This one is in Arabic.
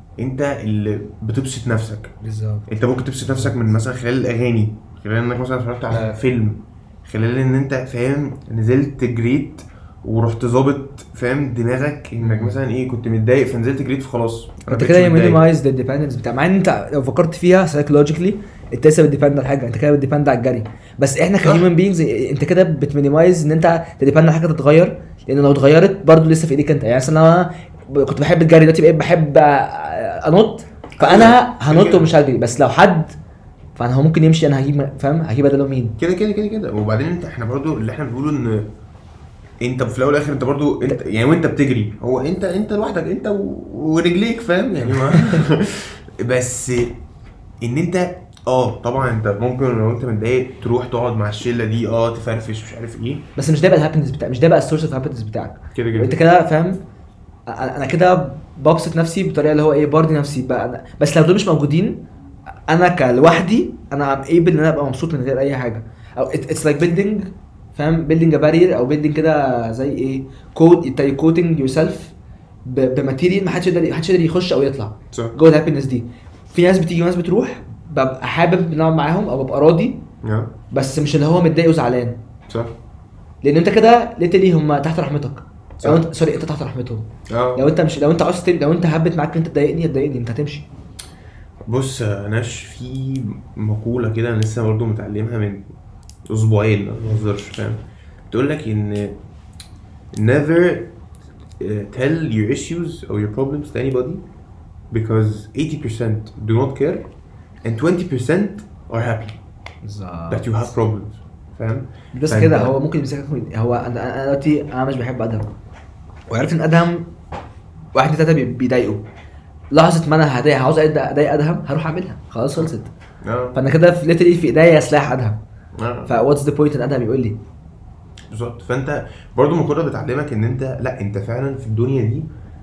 انت اللي بتبسط نفسك بالظبط انت ممكن تبسط نفسك من مثلا خلال الاغاني خلال انك مثلا اتفرجت على فيلم خلال ان انت فاهم نزلت جريت ورحت ظابط فاهم دماغك انك مثلا ايه كنت متضايق فنزلت جريت فخلاص أنا انت بقيتش كده متضايق. مينيمايز ذا ديبندنس بتاع مع ان انت لو فكرت فيها سايكولوجيكلي انت لسه بتديبند على حاجه انت كده بتديبند على الجري بس احنا كهيومن بينجز انت كده بتمينيمايز ان انت تديبند على حاجه تتغير لان لو اتغيرت برضه لسه في ايديك انت يعني مثلا انا ب- كنت بحب الجري دلوقتي بقيت بحب آه، انط فانا هنط ومش هجري بس لو حد فانا هو ممكن يمشي انا هجيب فاهم هجيب بداله مين كده كده كده كده وبعدين انت احنا برضو اللي احنا بنقوله ان انت في الاول والاخر انت برضو انت يعني وانت بتجري هو انت انت لوحدك انت و... ورجليك فاهم يعني ما بس ان انت اه طبعا انت ممكن لو انت متضايق تروح تقعد مع الشله دي اه تفرفش مش عارف ايه بس مش ده بقى الهابينس بتاعك مش ده بقى السورس اوف هابينس بتاعك كده انت كده فاهم أ- انا كده ببسط نفسي بطريقه اللي هو ايه برضي نفسي بقى أنا. بس لو دول مش موجودين انا كلوحدي انا ام ايبل ان انا ابقى مبسوط من غير اي حاجه او اتس لايك بيلدينج فاهم بيلدينج ا بارير او بيلدينج كده زي ايه كود كوتنج يور سيلف بماتيريال ما حدش يقدر ما حدش يقدر يخش او يطلع صح جوه الهابينس دي في ناس بتيجي وناس بتروح ببقى حابب ان اقعد معاهم او ببقى راضي اه، بس مش اللي هو متضايق وزعلان صح لان انت كده ليتلي هم تحت رحمتك صح. لو انت سوري انت تحت رحمتهم لو اه انت مش لو انت عاوز تب- لو انت هبت معاك ان انت تضايقني هتضايقني انت هتمشي بص يا ناش في مقوله كده انا لسه برضو متعلمها من اسبوعين ما بهزرش فاهم بتقول لك ان never uh, tell your issues or your problems to anybody because 80% do not care and 20% are happy that you have problems فاهم بس فانت- كده هو ممكن يمسكك من- هو انا انا دلوقتي انا مش بحب ادهم وعرفت ان ادهم واحد اتنين تلاته بي- بيضايقه لحظه ما انا هضايق عاوز اضايق ادهم هروح اعملها خلاص خلصت اه فانا كده في ليتلي في ايديا سلاح ادهم اه فواتس ذا بوينت ان ادهم يقول لي بالظبط فانت برضو المقوله بتعلمك ان انت لا انت فعلا في الدنيا دي